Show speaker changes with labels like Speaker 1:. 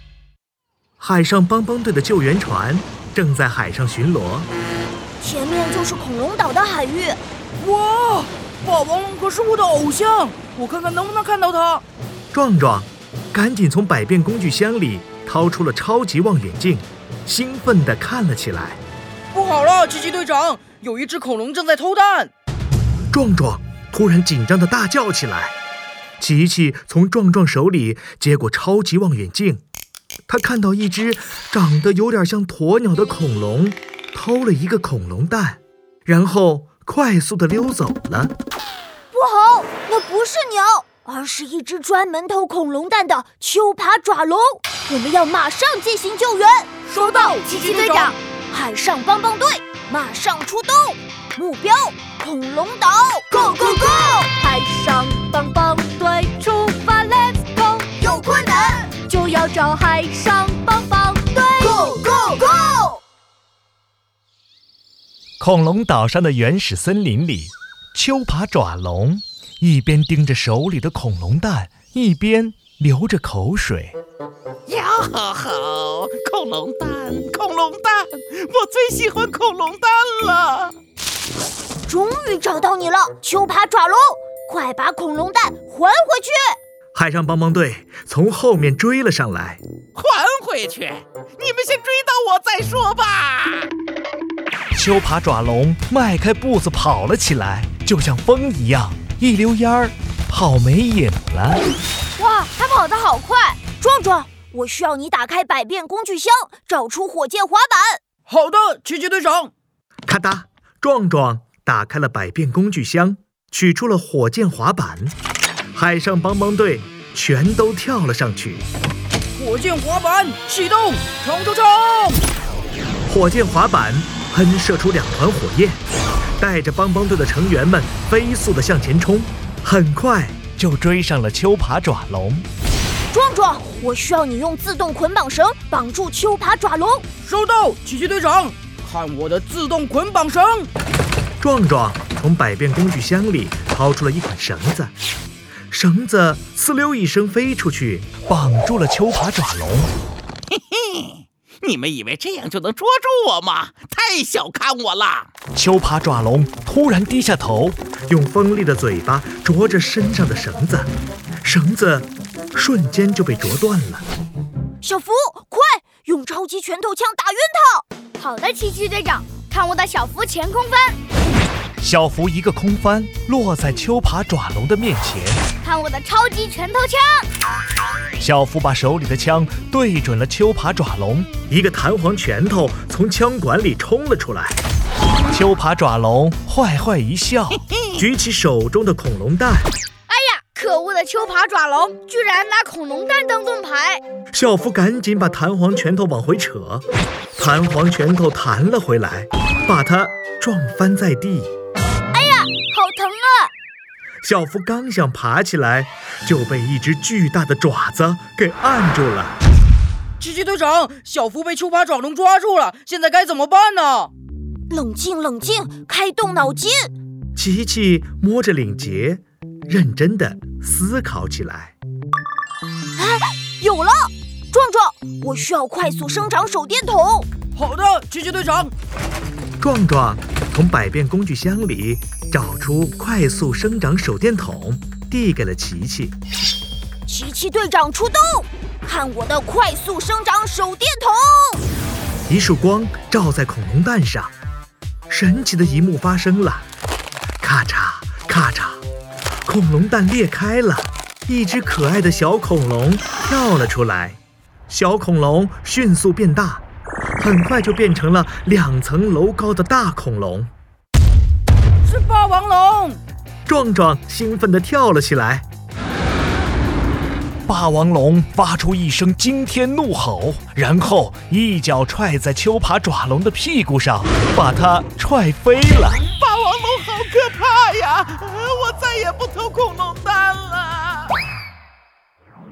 Speaker 1: 海上帮帮队的救援船正在海上巡逻。
Speaker 2: 前面就是恐龙岛的海域，
Speaker 3: 哇，霸王龙可是我的偶像，我看看能不能看到它。
Speaker 1: 壮壮赶紧从百变工具箱里掏出了超级望远镜，兴奋地看了起来。
Speaker 3: 不好了，奇奇队长，有一只恐龙正在偷蛋。
Speaker 1: 壮壮突然紧张地大叫起来。琪琪从壮壮手里接过超级望远镜，他看到一只长得有点像鸵鸟的恐龙偷了一个恐龙蛋，然后快速地溜走了。
Speaker 2: 不好，那不是鸟，而是一只专门偷恐龙蛋的秋爬爪龙。我们要马上进行救援。
Speaker 3: 收到，奇奇队长。
Speaker 2: 海上帮帮队马上出动，目标恐龙岛，Go Go Go！
Speaker 4: 海上帮帮队出发，Let's go！
Speaker 2: 有困难
Speaker 4: 就要找海上帮帮队。
Speaker 2: ，Go Go Go！
Speaker 1: 恐龙岛上的原始森林里，秋爬爪龙一边盯着手里的恐龙蛋，一边流着口水。
Speaker 5: 呀吼吼！恐龙蛋，恐龙蛋，我最喜欢恐龙蛋了。
Speaker 2: 终于找到你了，秋爬爪龙，快把恐龙蛋还回去！
Speaker 1: 海上帮帮队从后面追了上来。
Speaker 5: 还回去，你们先追到我再说吧。
Speaker 1: 秋爬爪龙迈开步子跑了起来，就像风一样，一溜烟儿跑没影了。
Speaker 2: 哇，它跑得好快！壮壮，我需要你打开百变工具箱，找出火箭滑板。
Speaker 3: 好的，奇奇队长。
Speaker 1: 咔哒，壮壮打开了百变工具箱，取出了火箭滑板。海上帮帮队全都跳了上去，
Speaker 3: 火箭滑板启动，冲冲冲！
Speaker 1: 火箭滑板喷射出两团火焰，带着帮帮队的成员们飞速地向前冲，很快就追上了秋爬爪龙。
Speaker 2: 壮壮，我需要你用自动捆绑绳绑住秋爬爪龙。
Speaker 3: 收到，奇奇队长，看我的自动捆绑绳！
Speaker 1: 壮壮从百变工具箱里掏出了一款绳子，绳子呲溜一声飞出去，绑住了秋爬爪龙。
Speaker 5: 你们以为这样就能捉住我吗？太小看我了。
Speaker 1: 秋爬爪龙突然低下头，用锋利的嘴巴啄着身上的绳子，绳子瞬间就被啄断了。
Speaker 2: 小福，快用超级拳头枪打晕他！
Speaker 4: 好的，奇奇队长，看我的小福前空翻，
Speaker 1: 小福一个空翻落在秋爬爪龙的面前，
Speaker 4: 看我的超级拳头枪。
Speaker 1: 小福把手里的枪对准了秋爬爪龙，一个弹簧拳头从枪管里冲了出来。秋爬爪龙坏坏一笑，举起手中的恐龙蛋。
Speaker 4: 哎呀，可恶的秋爬爪龙居然拿恐龙蛋当盾牌！
Speaker 1: 小福赶紧把弹簧拳头往回扯，弹簧拳头弹了回来，把他撞翻在地。
Speaker 4: 好疼啊！
Speaker 1: 小福刚想爬起来，就被一只巨大的爪子给按住了。
Speaker 3: 奇奇队长，小福被秋爬爪龙抓住了，现在该怎么办呢？
Speaker 2: 冷静，冷静，开动脑筋。
Speaker 1: 琪琪摸着领结，认真的思考起来。
Speaker 2: 有了，壮壮，我需要快速生长手电筒。
Speaker 3: 好的，奇奇队长，
Speaker 1: 壮壮从百变工具箱里找出快速生长手电筒，递给了琪琪。
Speaker 2: 奇奇队长出动，看我的快速生长手电筒！
Speaker 1: 一束光照在恐龙蛋上，神奇的一幕发生了，咔嚓咔嚓，恐龙蛋裂开了，一只可爱的小恐龙跳了出来，小恐龙迅速变大，很快就变成了两层楼高的大恐龙。
Speaker 3: 是霸王龙。
Speaker 1: 壮壮兴奋地跳了起来。霸王龙发出一声惊天怒吼，然后一脚踹在秋爬爪龙的屁股上，把它踹飞了。
Speaker 5: 霸王龙好可怕呀！我再也不偷恐龙蛋了。